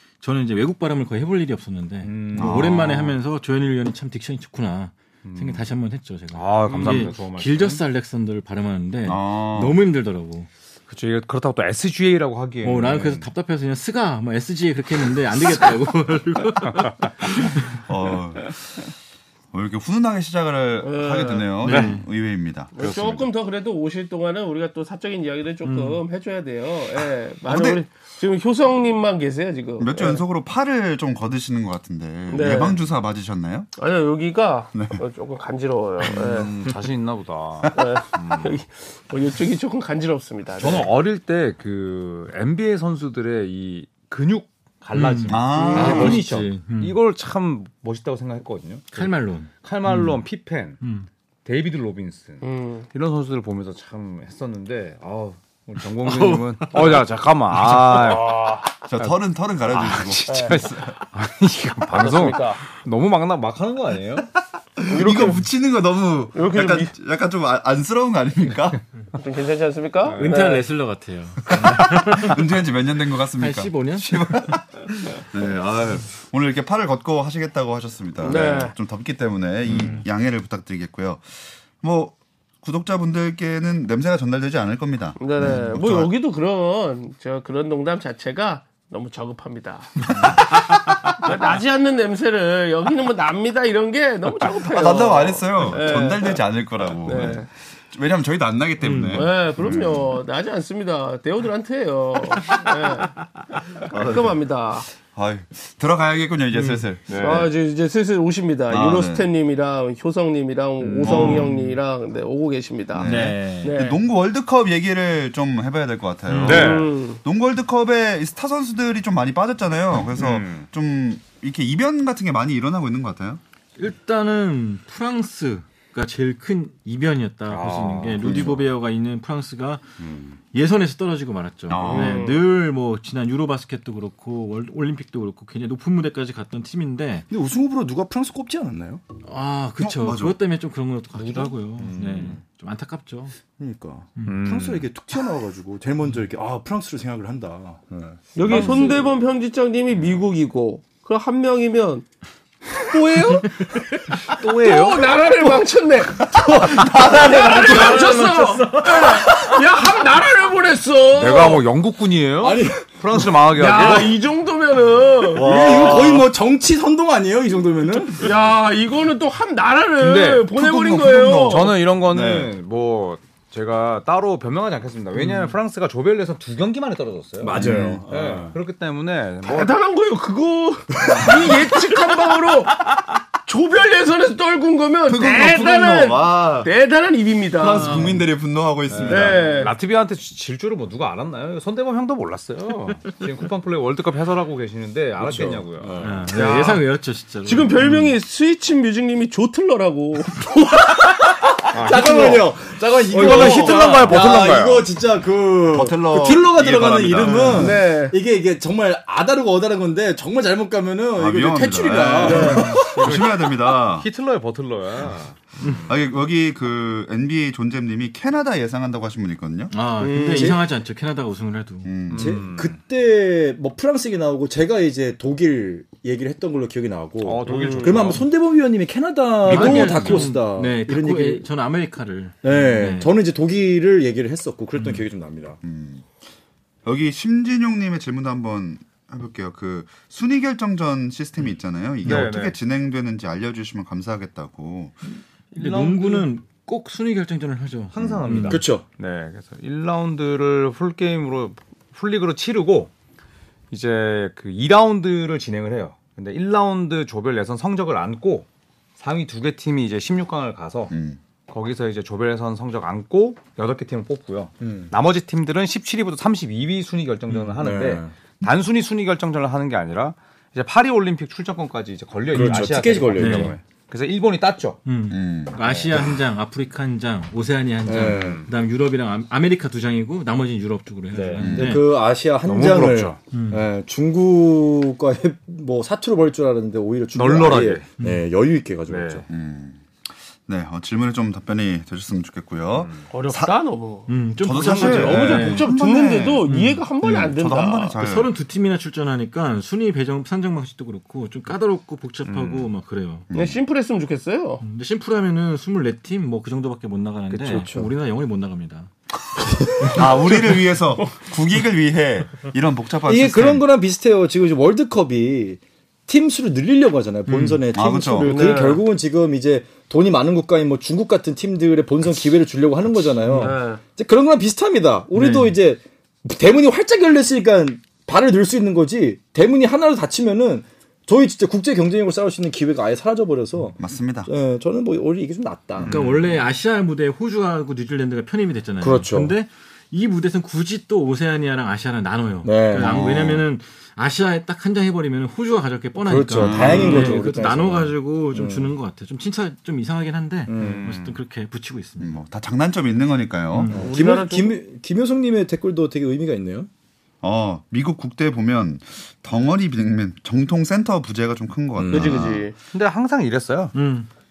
저는 이제 외국 발음을 거의 해볼 일이 없었는데 음. 뭐 아. 오랜만에 하면서 조현일 위원이 참 딕션이 좋구나 생각 다시 한번 했죠 제가. 음. 아, 감사합니다. 이게 좋은 말씀. 길저스 알렉산더를 발음하는데 아. 너무 힘들더라고. 그렇죠. 이게 그렇다고 또 SGA라고 하기에. 어, 나는 그래서 답답해서 그냥 스가 뭐 SG에 그렇게 했는데 안 되겠다고. 어, 왜 이렇게 훈훈하게 시작을 네. 하게 되네요. 네. 좀 의외입니다. 뭐 조금 더 그래도 오실 동안은 우리가 또 사적인 이야기를 조금 해줘야 돼요. 예. 음. 아, 많은 근데- 우리 지금 효성님만 계세요 지금. 몇 주 예. 연속으로 팔을 좀 거드시는 것 같은데 네. 예방 주사 맞으셨나요? 아니요 여기가 네. 어, 조금 간지러워요. 예. 음, 자신 있나 보다. 예. 여기 뭐 이쪽이 조금 간지럽습니다. 저는 네. 어릴 때 그 NBA 선수들의 이 근육 갈라짐. 아, 음. 멋있죠. 멋있지. 음. 이걸 참 멋있다고 생각했거든요. 칼말론. 칼말론, 피펜, 음. 데이비드 로빈슨 음. 이런 선수들 을 보면서 참 했었는데 아 우리 정공주님은 어야 잠깐만 아 자 털은 털은 가려주시고 진짜 아니 이거 방송 그러니까 너무 막나 막 하는 거 아니에요? 이거 붙이는 거 너무 이렇게 좀 약간 약간 좀 아- 안쓰러운 거 아닙니까? 좀 괜찮지 네. 않습니까? 은퇴한 레슬러 같아요. 그러니까. 은퇴한 지 몇 년 된 것 한 같습니까? 15년? 네, 아유. 오늘 이렇게 팔을 걷고 하시겠다고 하셨습니다. 네. 음. 좀 덥기 때문에 이 양해를 부탁드리겠고요. 뭐 구독자분들께는 냄새가 전달되지 않을 겁니다. 네네. 음, 뭐 걱정- 여기도 그런 저 그런 농담 자체가 너무 저급합니다. 그러니까 나지 않는 냄새를 여기는 뭐 납니다 이런 게 너무 저급해요. 아, 난다고 안 했어요. 네. 전달되지 않을 거라고. 네. 왜냐면 저희도 안 나기 때문에. 네, 그럼요. 나지 않습니다. 대우들한테요. 네. 깔끔합니다. 아유, 들어가야겠군요, 이제 슬슬. 아, 이제, 이제 슬슬 오십니다. 아, 유로스테님이랑 효성님이랑 오성이 형님이랑 네, 오고 계십니다. 네. 음. 네. 농구 월드컵 얘기를 좀 해봐야 될 것 같아요. 음, 농구 월드컵에 이 스타 선수들이 좀 많이 빠졌잖아요. 그래서 음. 좀 이렇게 이변 같은 게 많이 일어나고 있는 것 같아요. 일단은 프랑스가 제일 큰 이변이었다 볼 수 아, 있는 게 그렇죠. 루디 고베어가 있는 프랑스가 예선에서 떨어지고 말았죠. 음. 아. 늘 뭐 지난 유로바스켓도 그렇고 월- 올림픽도 그렇고 굉장히 높은 무대까지 갔던 팀인데 근데 우승 후보로 누가 프랑스 꼽지 않았나요? 아 어, 그렇죠. 맞아. 그것 때문에 좀 그런 것도 같기도 하고요. 네. 좀 안타깝죠. 그러니까 음. 프랑스가 음. 이게 툭 튀어나와가지고 제일 먼저 이렇게 아 프랑스를 생각을 한다. 네. 여기 손대범 편집장님이 미국이고 그 한 명이면 또예요? 또예요? 또 나라를 망쳤네. 또 나라를 망쳤어. 야, 한 나라를 보냈어. 내가 뭐 영국군이에요? 프랑스를 망하게 야, 하게? 이 정도면은 이게 이거 거의 뭐 정치 선동 아니에요? 이 정도면은? 야, 이거는 또 한 나라를 근데 예, 보내버린 푸근거, 거예요. 푸근거. 저는 이런 거는 뭐 제가 따로 변명하지 않겠습니다. 왜냐하면 프랑스가 조별리에서 두 경기만에 떨어졌어요. 맞아요. 네, 그렇기 때문에 뭐 대단한 거예요. 그거 이 예측한 방으로 조별 예선에서 떨군 거면 뭐 네. 대단한 와. 대단한 입입니다. 아. 아. 프랑스 국민들이 분노하고 있습니다. 네. 라트비아한테 지- 질 줄을 뭐 누가 알았나요? 손대범 형도 몰랐어요. 지금 쿠팡 플레이 월드컵 해설하고 계시는데 알았겠냐고요. 아, 네, 예상 외였죠 진짜로. 지금 별명이 스위치 뮤직님이 조틀러라고. 아, 잠깐만요. 어, 잠깐 이거는 히틀러인가요? 버틀러인가요? 이거 진짜 그 버틀러 그 딜러가 들어가는 이해가 갑니다. 이름은 네. 이게 이게 정말 아다르고 어다른 건데 정말 잘못 가면은 아, 이거 위험합니다. 이제 퇴출이라. 네. 조심해야 됩니다. 히틀러의 버틀러야. 아, 여기 그 NBA 존잼님이 캐나다 예상한다고 하신 분이 있거든요. 아 음. 근데 제- 이상하지 않죠. 캐나다가 우승을 해도. 제- 그때 뭐 프랑스 얘기 나오고 제가 이제 독일 얘기를 했던 걸로 기억이 나고 음. 어, 독일 좋죠. 그러면 아마 손대범 위원님이 캐나다도 아니요, 다크호스다 네, 음. 이런 다크- 얘기. 예, 저는 아메리카를. 네, 저는 이제 독일을 얘기를 했었고 그랬던 기억이 좀 납니다. 여기 심진용님의 질문도 한번 해볼게요. 그 순위 결정전 시스템이 있잖아요. 이게 네, 어떻게 네. 진행되는지 알려주시면 감사하겠다고. 근데 농구는 꼭 순위 결정전을 하죠. 항상 음. 합니다. 그렇죠. 네, 그래서 1라운드를 풀 게임으로 풀리그로 치르고 이제 그 2라운드를 진행을 해요. 근데 1라운드 조별 예선 성적을 안고 상위 두 개 팀이 이제 16강을 가서 음. 거기서 이제 조별선 성적 안고 8개 팀을 뽑고요. 나머지 팀들은 17위부터 32위 순위 결정전을 하는데 음. 네. 단순히 순위 결정전을 하는 게 아니라 이제 파리 올림픽 출전권까지 이제 걸려 있는 그렇죠. 아시아 티켓이 대륙 같은 걸려있죠. 경우에. 그래서 일본이 땄죠. 음. 아시아 한 장, 아프리카 한 장, 오세아니아 한 장, 네. 그다음 유럽이랑 아- 아메리카 두 장이고 나머지는 유럽 쪽으로 네. 해야 되는데 근데 그 아시아 한 네. 너무 장을 부럽죠. 음. 예, 중국과의 뭐 사투를 벌 줄 알았는데 오히려 중국 널널하게. 음. 여유 있게 가져왔죠. 네, 어, 질문에 좀 답변이 되셨으면 좋겠고요. 어렵다 너무. 뭐. 음, 좀 저도 복잡해요. 그 사실 너무 좀 네. 복잡 한 번에- 음. 듣는데도 이해가 한 번에 안 된다. 저도 한 번에 잘. 32팀이나 출전하니까 순위 배정 산정 방식도 그렇고 좀 까다롭고 복잡하고 음. 막 그래요. 음. 그냥 네, 심플했으면 좋겠어요. 근데 심플하면은 24팀 뭐 그 정도밖에 못 나가는데 그쵸, 그쵸. 우리나라 영원히 못 나갑니다. 아, 우리를 위해서 국익을 위해 이런 복잡한 이게 시스템. 그런 거랑 비슷해요. 지금 이제 월드컵이 팀 수를 늘리려고 하잖아요. 본선의 음. 팀 아, 그쵸. 수를. 네. 그게 결국은 지금 이제 돈이 많은 국가인 뭐 중국 같은 팀들의 본선 기회를 주려고 하는 거잖아요. 네. 이제 그런 거랑 비슷합니다. 우리도 네. 이제 대문이 활짝 열렸으니까 발을 넣을 수 있는 거지. 대문이 하나로 닫히면은 저희 진짜 국제 경쟁력을 쌓을 수 있는 기회가 아예 사라져 버려서 맞습니다. 예, 저는 뭐 오히려 이게 좀 낫다. 그러니까 원래 아시아 무대에 호주하고 뉴질랜드가 편입이 됐잖아요. 음. 그렇죠. 근데 이 무대에서는 굳이 또 오세아니아랑 아시아랑 나눠요. 네. 그러니까 남- 어. 왜냐면은 아시아에 딱 한 장 해버리면 호주가 가져올 게 뻔하니까. 네, 그렇죠. 다행인 거죠, 우리 그것도 입장에서는. 음. 나눠가지고 좀 주는 것 같아요. 좀 칭찬 좀 이상하긴 한데 어쨌든 그렇게 붙이고 있습니다. 뭐 다 장단점이 있는 거니까요. 음. 김효, 우리나라 좀- 김, 김효성님의 댓글도 되게 의미가 있네요. 어, 미국 국대 보면 덩어리 빅맨 정통 센터 부재가 좀 큰 것 같아요. 그지 그지. 근데 항상 이랬어요. 음.